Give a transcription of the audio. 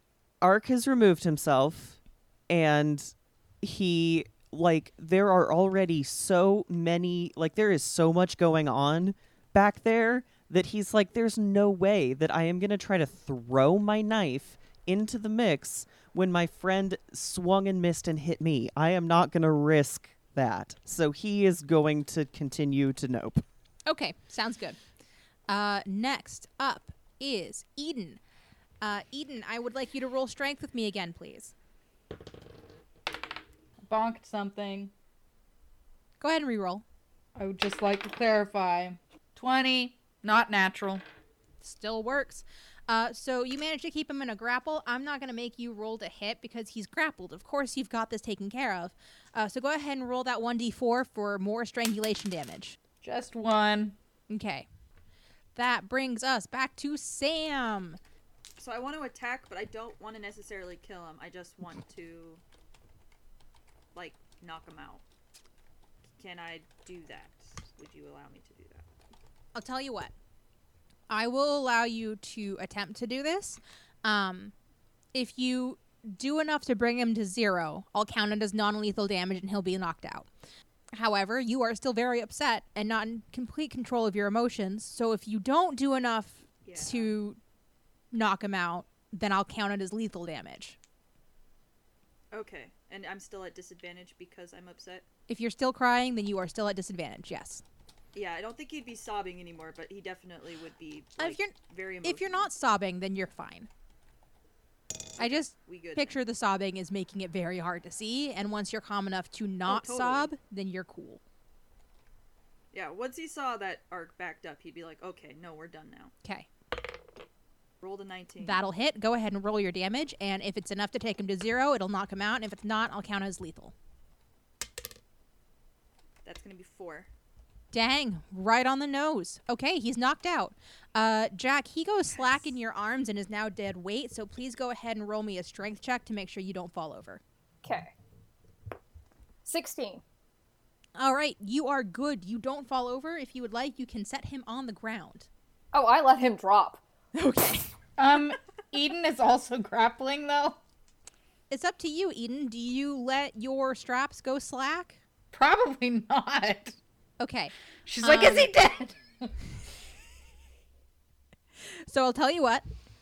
Ark has removed himself, and he like there are already so many like there is so much going on back there that he's like, there's no way that I am going to try to throw my knife into the mix when my friend swung and missed and hit me. I am not going to risk that. So he is going to continue to nope. Okay, sounds good. Uh, next up is Eden. Uh, Eden, I would like you to roll strength with me again, please. Bonked something. Go ahead and re-roll. I would just like to clarify. 20, not natural. Still works. Uh, so you managed to keep him in a grapple. I'm not going to make you roll to hit because he's grappled. Of course, you've got this taken care of. Uh, so go ahead and roll that 1d4 for more strangulation damage. Just one. Okay. That brings us back to Sam. So I want to attack, but I don't want to necessarily kill him. I just want to, like, knock him out. Can I do that? Would you allow me to do that? I'll tell you what. I will allow you to attempt to do this. Um, if you do enough to bring him to zero, I'll count it as non lethal damage and he'll be knocked out. However, you are still very upset and not in complete control of your emotions. So if you don't do enough Yeah. to knock him out, then I'll count it as lethal damage. Okay. And I'm still at disadvantage because I'm upset. If you're still crying, then you are still at disadvantage. Yes. Yeah, I don't think he'd be sobbing anymore, but he definitely would be Uh, if like, you're- very emotional. If you're not sobbing, then you're fine. I just we good. then. picture the sobbing is making it very hard to see, and once you're calm enough to not Oh, totally. sob, then you're cool. Yeah, once he saw that arc backed up, he'd be like, "Okay, no, we're done now." Okay. Roll a 19. That'll hit. Go ahead and roll your damage, and if it's enough to take him to zero, it'll knock him out, and if it's not, I'll count it as lethal. That's going to be 4. Dang, right on the nose. Okay, he's knocked out. Uh, Jack, he goes slack in your arms and is now dead weight, so please go ahead and roll me a strength check to make sure you don't fall over. Okay. 16. All right, you are good. You don't fall over. If you would like, you can set him on the ground. Oh, I let him drop. Okay. Um, Eden is also grappling though. It's up to you, Eden. Do you let your straps go slack? Probably not. Um, Okay. She's like, is he dead? So I'll tell you what.